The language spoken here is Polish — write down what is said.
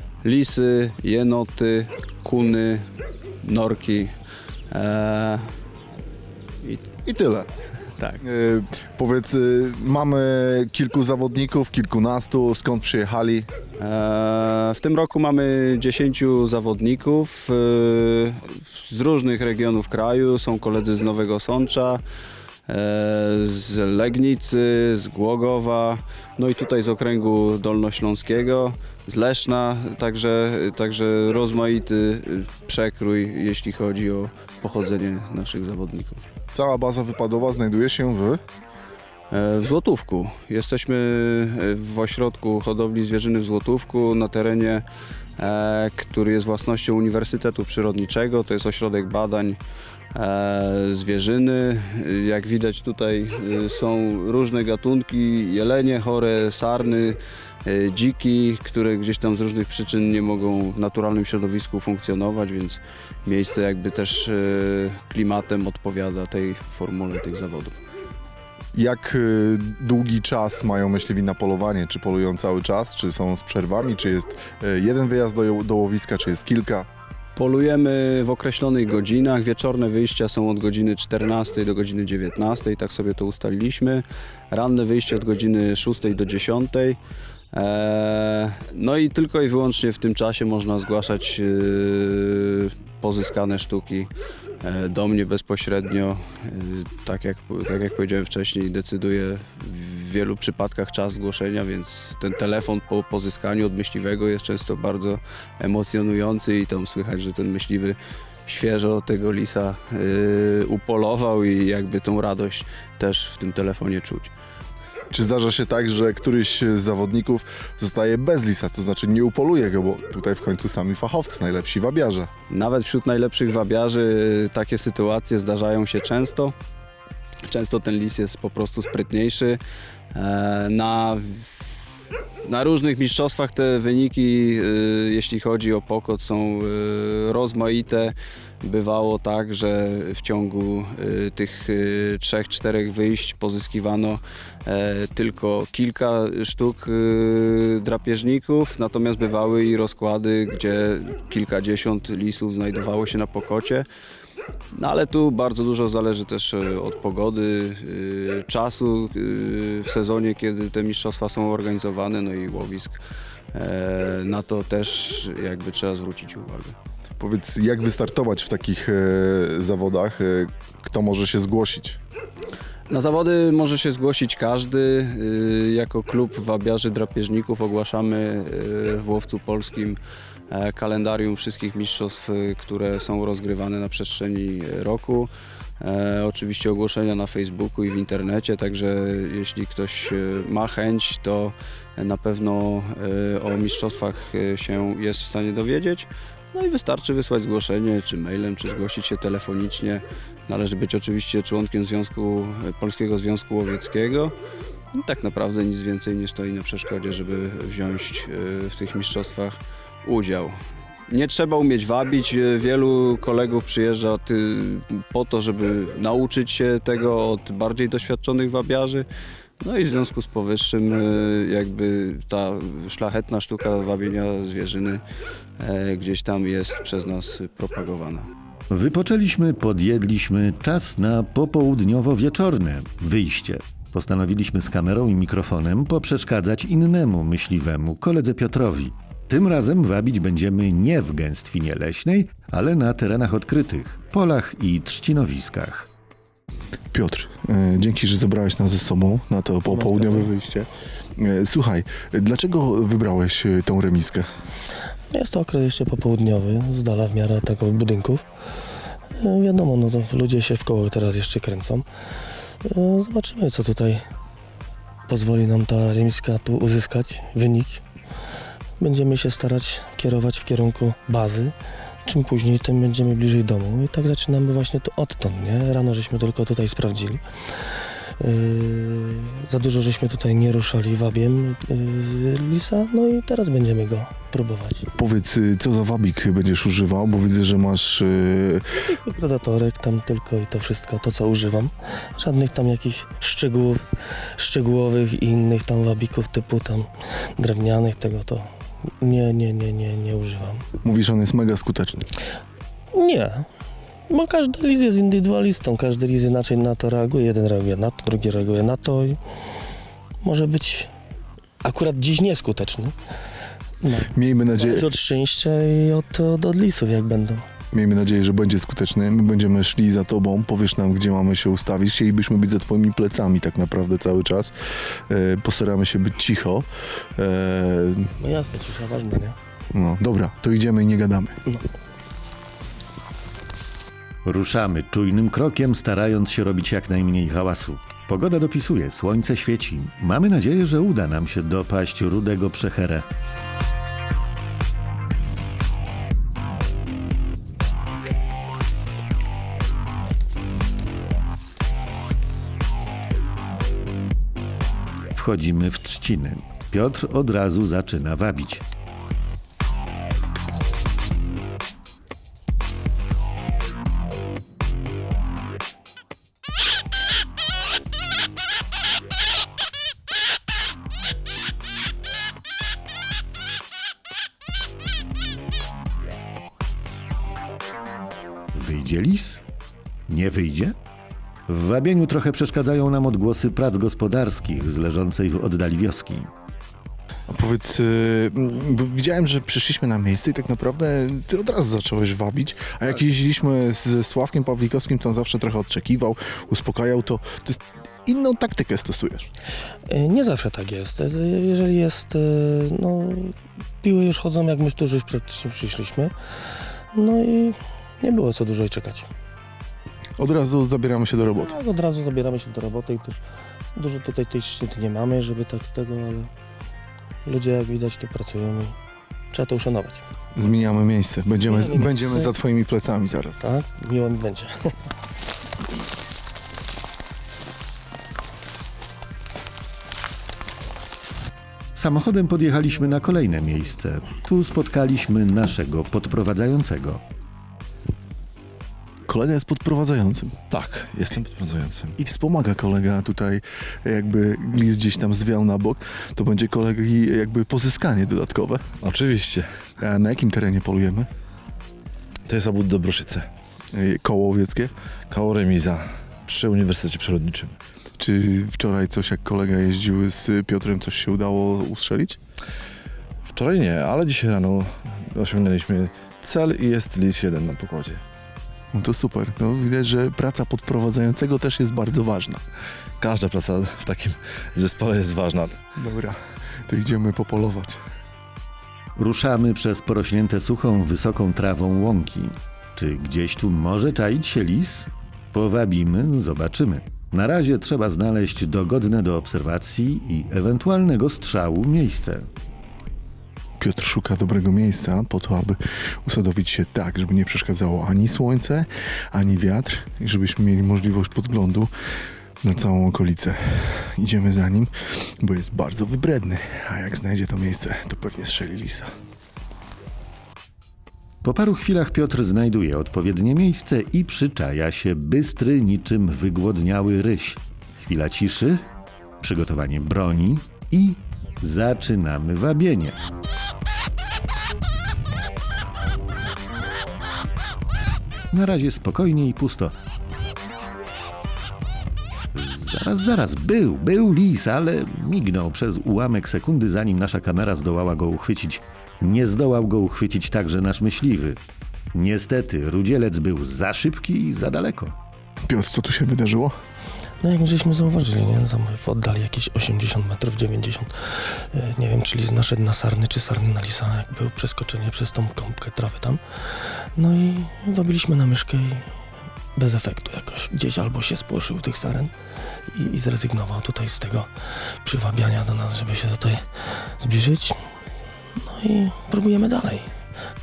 Lisy, jenoty, kuny, norki. E, I I tyle. tak. Y, powiedz, y, mamy kilku zawodników, kilkunastu, skąd przyjechali? E, w tym roku mamy 10 zawodników e, z różnych regionów kraju. Są koledzy z Nowego Sącza, z Legnicy, z Głogowa, no i tutaj z okręgu dolnośląskiego, z Leszna, także, także rozmaity e, przekrój, jeśli chodzi o pochodzenie naszych zawodników. Cała baza wypadowa znajduje się w... E, W Złotówku. Jesteśmy e, w ośrodku hodowli zwierzyny w Złotówku na terenie, e, który jest własnością Uniwersytetu Przyrodniczego. To jest ośrodek badań e, zwierzyny. E, Jak widać tutaj e, są różne gatunki, jelenie chore, sarny, e, dziki, które gdzieś tam z różnych przyczyn nie mogą w naturalnym środowisku funkcjonować, więc miejsce jakby też klimatem odpowiada tej formule tych zawodów. Jak długi czas mają myśliwi na polowanie? Czy polują cały czas? Czy są z przerwami? Czy jest jeden wyjazd do, do łowiska? Czy jest kilka? Polujemy w określonych godzinach. Wieczorne wyjścia są od godziny 14 do godziny 19, tak sobie to ustaliliśmy. Ranne wyjście od godziny 6 do 10. Eee, No i tylko i wyłącznie w tym czasie można zgłaszać yy, pozyskane sztuki e, do mnie bezpośrednio. Yy, Tak jak, tak jak powiedziałem wcześniej, decyduje w wielu przypadkach czas zgłoszenia, więc ten telefon po pozyskaniu od myśliwego jest często bardzo emocjonujący i tam słychać, że ten myśliwy świeżo tego lisa yy, upolował i jakby tą radość też w tym telefonie czuć. Czy zdarza się tak, że któryś z zawodników zostaje bez lisa, to znaczy nie upoluje go, bo tutaj w końcu sami fachowcy, najlepsi wabiarze. Nawet wśród najlepszych wabiarzy takie sytuacje zdarzają się często. Często ten lis jest po prostu sprytniejszy. E, Na, na różnych mistrzostwach te wyniki, e, jeśli chodzi o pokot, są e, rozmaite. Bywało tak, że w ciągu tych trzech, czterech wyjść pozyskiwano tylko kilka sztuk drapieżników, natomiast bywały i rozkłady, gdzie kilkadziesiąt lisów znajdowało się na pokocie. No ale tu bardzo dużo zależy też e, od pogody, e, czasu e, w sezonie, kiedy te mistrzostwa są organizowane, no i łowisk. Na to też jakby trzeba zwrócić uwagę. Powiedz, jak wystartować w takich zawodach? Kto może się zgłosić? Na zawody może się zgłosić każdy. Jako klub wabiarzy drapieżników ogłaszamy w Łowcu Polskim kalendarium wszystkich mistrzostw, y, które są rozgrywane na przestrzeni roku. E, Oczywiście ogłoszenia na Facebooku i w internecie, także jeśli ktoś y, ma chęć, to na pewno y, o mistrzostwach się jest w stanie dowiedzieć. No i wystarczy wysłać zgłoszenie, czy mailem, czy zgłosić się telefonicznie. Należy być oczywiście członkiem Związku, Polskiego Związku Łowieckiego. I tak naprawdę nic więcej nie stoi na przeszkodzie, żeby wziąć e, w tych mistrzostwach udział. Nie trzeba umieć wabić. Wielu kolegów przyjeżdża ty, po to, żeby nauczyć się tego od bardziej doświadczonych wabiarzy. No i w związku z powyższym e, jakby ta szlachetna sztuka wabienia zwierzyny e, gdzieś tam jest przez nas propagowana. Wypoczęliśmy, podjedliśmy, czas na popołudniowo-wieczorne wyjście. Postanowiliśmy z kamerą i mikrofonem poprzeszkadzać innemu myśliwemu, koledze Piotrowi. Tym razem wabić będziemy nie w gęstwinie leśnej, ale na terenach odkrytych, polach i trzcinowiskach. Piotr, e, dzięki, że zabrałeś nas ze sobą na to popołudniowe wyjście. E, Słuchaj, dlaczego wybrałeś e, tą remiskę? Jest to okres jeszcze popołudniowy, z dala w miarę tego budynków. E, Wiadomo, no to ludzie się w koło teraz jeszcze kręcą. Zobaczymy, co tutaj pozwoli nam ta remiska tu uzyskać, wynik. Będziemy się starać kierować w kierunku bazy. Czym później, tym będziemy bliżej domu. I tak zaczynamy właśnie tu odtąd, nie? Rano żeśmy tylko tutaj sprawdzili. Yy, za dużo żeśmy tutaj nie ruszali wabiem yy, lisa, no i teraz będziemy go próbować. Powiedz, e, co za wabik będziesz używał, bo widzę, że masz... predatorek tam tylko i to wszystko, to co używam. Żadnych tam jakichś szczegółów, szczegółowych i innych tam wabików typu tam drewnianych, tego to nie, nie, nie, nie, nie używam. Mówisz, on jest mega skuteczny. Nie, bo każdy lis jest indywidualistą, każdy lis inaczej na to reaguje. Jeden reaguje na to, drugi reaguje na to i może być akurat dziś nieskuteczny. No. Miejmy nadzieję, Zależy od szczęścia i od, od, od lisów, jak będą. Miejmy nadzieję, że będzie skuteczny. My będziemy szli za tobą, powiesz nam, gdzie mamy się ustawić. Chcielibyśmy być za twoimi plecami tak naprawdę cały czas. E, postaramy się być cicho. E, No jasne, cisza ważna, nie? no, dobra, to idziemy i nie gadamy. Ruszamy czujnym krokiem, starając się robić jak najmniej hałasu. Pogoda dopisuje, słońce świeci. Mamy nadzieję, że uda nam się dopaść rudego przecherę. Wchodzimy w trzciny. Piotr od razu zaczyna wabić. Wyjdzie lis? Nie wyjdzie? W wabieniu trochę przeszkadzają nam odgłosy prac gospodarskich z leżącej w oddali wioski. A powiedz, y, bo widziałem, że przyszliśmy na miejsce i tak naprawdę ty od razu zacząłeś wabić, a jak jeździliśmy z Sławkiem Pawlikowskim, to on zawsze trochę odczekiwał, uspokajał, to, to jest inną taktykę stosujesz. E, Nie zawsze tak jest. E, Jeżeli jest, e, no, piły już chodzą, jak my tu już praktycznie przyszliśmy. No i nie było co dłużej czekać. Od razu zabieramy się do roboty. Tak, od razu zabieramy się do roboty i też dużo tutaj tej szczyty nie mamy, żeby tak tego, ale ludzie jak widać tu pracują i trzeba to uszanować. Zmieniamy miejsce, będziemy, Zmieniamy będziemy miejsce. za twoimi plecami zaraz. Tak? Miło mi będzie. Samochodem podjechaliśmy na kolejne miejsce. Tu spotkaliśmy naszego podprowadzającego. Kolega jest podprowadzającym Tak, jestem podprowadzającym. i wspomaga kolega tutaj, jakby lis gdzieś tam zwiał na bok, to będzie kolegi jakby pozyskanie dodatkowe. Oczywiście. A na jakim terenie polujemy? To jest obwód Dobroszyce. Y, Koło łowieckie? Koło remiza przy Uniwersytecie Przyrodniczym. Czy wczoraj coś, jak kolega jeździł z Piotrem, coś się udało ustrzelić? Wczoraj nie, ale dzisiaj rano osiągnęliśmy cel i jest lis jeden na pokładzie. No to super. No, widać, że praca podprowadzającego też jest bardzo ważna. Każda praca w takim zespole jest ważna. Dobra, to idziemy popolować. Ruszamy przez porośnięte suchą, wysoką trawą łąki. Czy gdzieś tu może czaić się lis? Powabimy, zobaczymy. Na razie trzeba znaleźć dogodne do obserwacji i ewentualnego strzału miejsce. Piotr szuka dobrego miejsca po to, aby usadowić się tak, żeby nie przeszkadzało ani słońce, ani wiatr i żebyśmy mieli możliwość podglądu na całą okolicę. Idziemy za nim, bo jest bardzo wybredny, a jak znajdzie to miejsce, to pewnie strzeli lisa. Po paru chwilach Piotr znajduje odpowiednie miejsce i przyczaja się bystry niczym wygłodniały ryś. Chwila ciszy, przygotowanie broni i zaczynamy wabienie. Na razie spokojnie i pusto. Zaraz Zaraz, był, był lis, ale mignął przez ułamek sekundy, zanim nasza kamera zdołała go uchwycić. Nie zdołał go uchwycić także nasz myśliwy. Niestety, rudzielec był za szybki i za daleko. Piotr, co tu się wydarzyło? No jak żeśmy zauważyli, nie? W oddali jakieś 80 metrów, 90. E, Nie wiem, czy lis naszedł na sarny, czy sarny na lisa, jak było przeskoczenie przez tą kąpkę trawy tam. No i wabiliśmy na myszkę i bez efektu jakoś. Gdzieś albo się spłoszył tych saren i, i zrezygnował tutaj z tego przywabiania do nas, żeby się tutaj zbliżyć. No i próbujemy dalej.